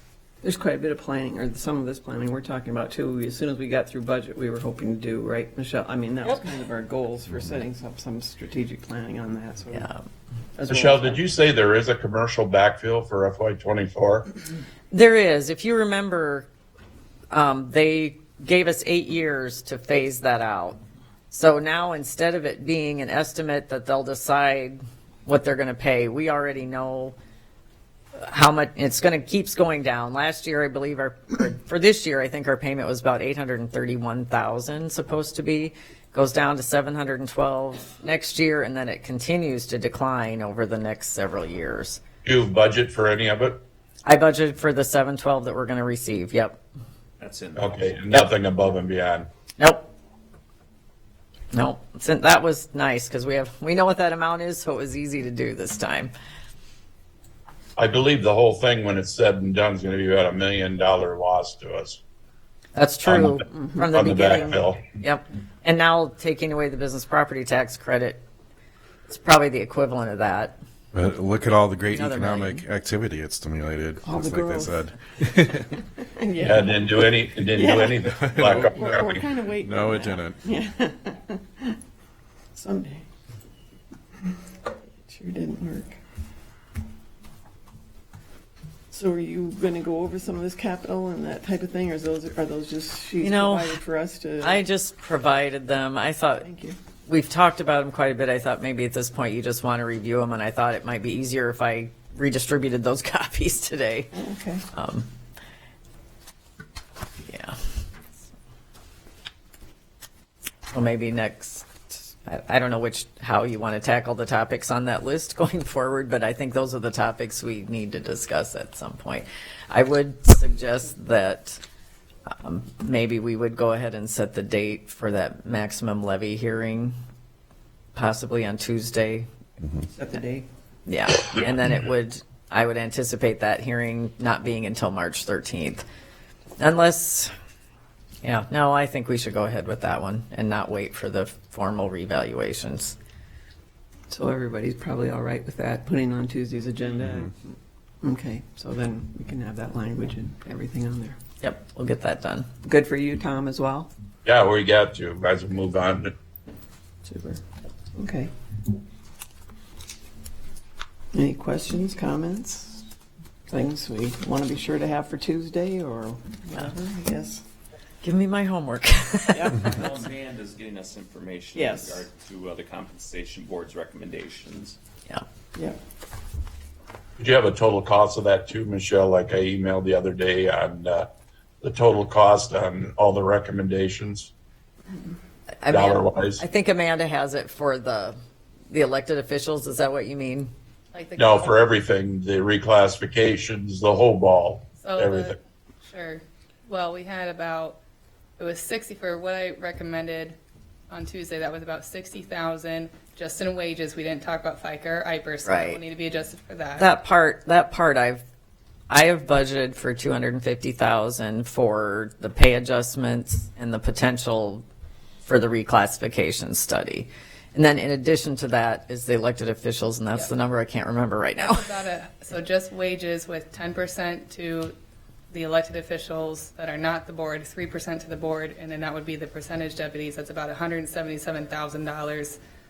There's quite a bit of planning, or some of this planning we're talking about too. As soon as we got through budget, we were hoping to do, right, Michelle? I mean, that was Yep. kind of our goals for setting up some strategic planning on that, so. Yeah. as well Michelle, as- did you say there is a commercial backfill for FY twenty-four? There is, if you remember, um, they gave us eight years to phase that out. So now, instead of it being an estimate that they'll decide what they're gonna pay, we already know how much, it's gonna, keeps going down. Last year, I believe our, for this year, I think our payment was about eight hundred and thirty-one thousand supposed to be, goes down to seven hundred and twelve next year, and then it continues to decline over the next several years. Do you budget for any of it? I budgeted for the seven twelve that we're gonna receive, yep. That's in. the Okay, motion. nothing above and beyond. Nope. Nope. So that was nice because we have, we know what that amount is, so it was easy to do this time. I believe the whole thing, when it's said and done, is gonna be about a million dollar loss to us That's On the- true from the on the beginning. backfill. Yep. And now taking away the business property tax credit, it's probably the equivalent of that. But look at all the great Another economic activity it stimulated. All just the like they growth. said. Yeah, it didn't do any, it didn't do Yeah. anything. Black Hawk We're we're County. kind of waiting. No, on it that. didn't. Someday. It Sure didn't work. So are you going to go over some of this capital and that type of thing, or is those, are those just sheets You know, provided for us to? I just provided them. I thought, Thank you. we've talked about them quite a bit. I thought maybe at this point you just want to review them and I thought it might be easier if I redistributed those copies today. Okay. Um, yeah. Well, maybe next, I, I don't know which, how you want to tackle the topics on that list going forward, but I think those are the topics we need to discuss at some point. I would suggest that, um, maybe we would go ahead and set the date for that maximum levy hearing, possibly on Tuesday, Set the date. yeah, and then it would, I would anticipate that hearing not being until March 13th. Unless, yeah, no, I think we should go ahead with that one and not wait for the formal revaluations. So everybody's probably all right with that, putting on Tuesday's agenda? Okay, so then we can have that language and everything on there. Yep, we'll get that done. Good for you, Tom, as well? Yeah, we got to, might as well move on. Super. Okay. Any questions, comments, things we want to be sure to have for Tuesday or whatever, I guess? Give me my homework. Well, Band is getting us information in Yes. regard to uh, the compensation board's recommendations. Yeah, Yeah. Did you have a total cost of that too, Michelle? Like I emailed the other day on, uh, the total cost on all the recommendations? I mean, Dollar-wise. I think Amanda has it for the, the elected officials, is that what you mean? Like the No, for everything, the reclassifications, the whole ball, So the- everything. Oh, Sure. Well, we had about, it was 60 for what I recommended on Tuesday, that was about 60,000 just in wages. We didn't talk about FICA or IPER, so that Right. will need to be adjusted for that. That part, that part I've, I have budgeted for two hundred and fifty thousand for the pay adjustments and the potential for the reclassification study. And then in addition to that is the elected officials, and that's the number I can't remember right now. About a- So just wages with 10% to the elected officials that are not the board, 3% to the board, and then that would be the percentage deputies. That's about $177,000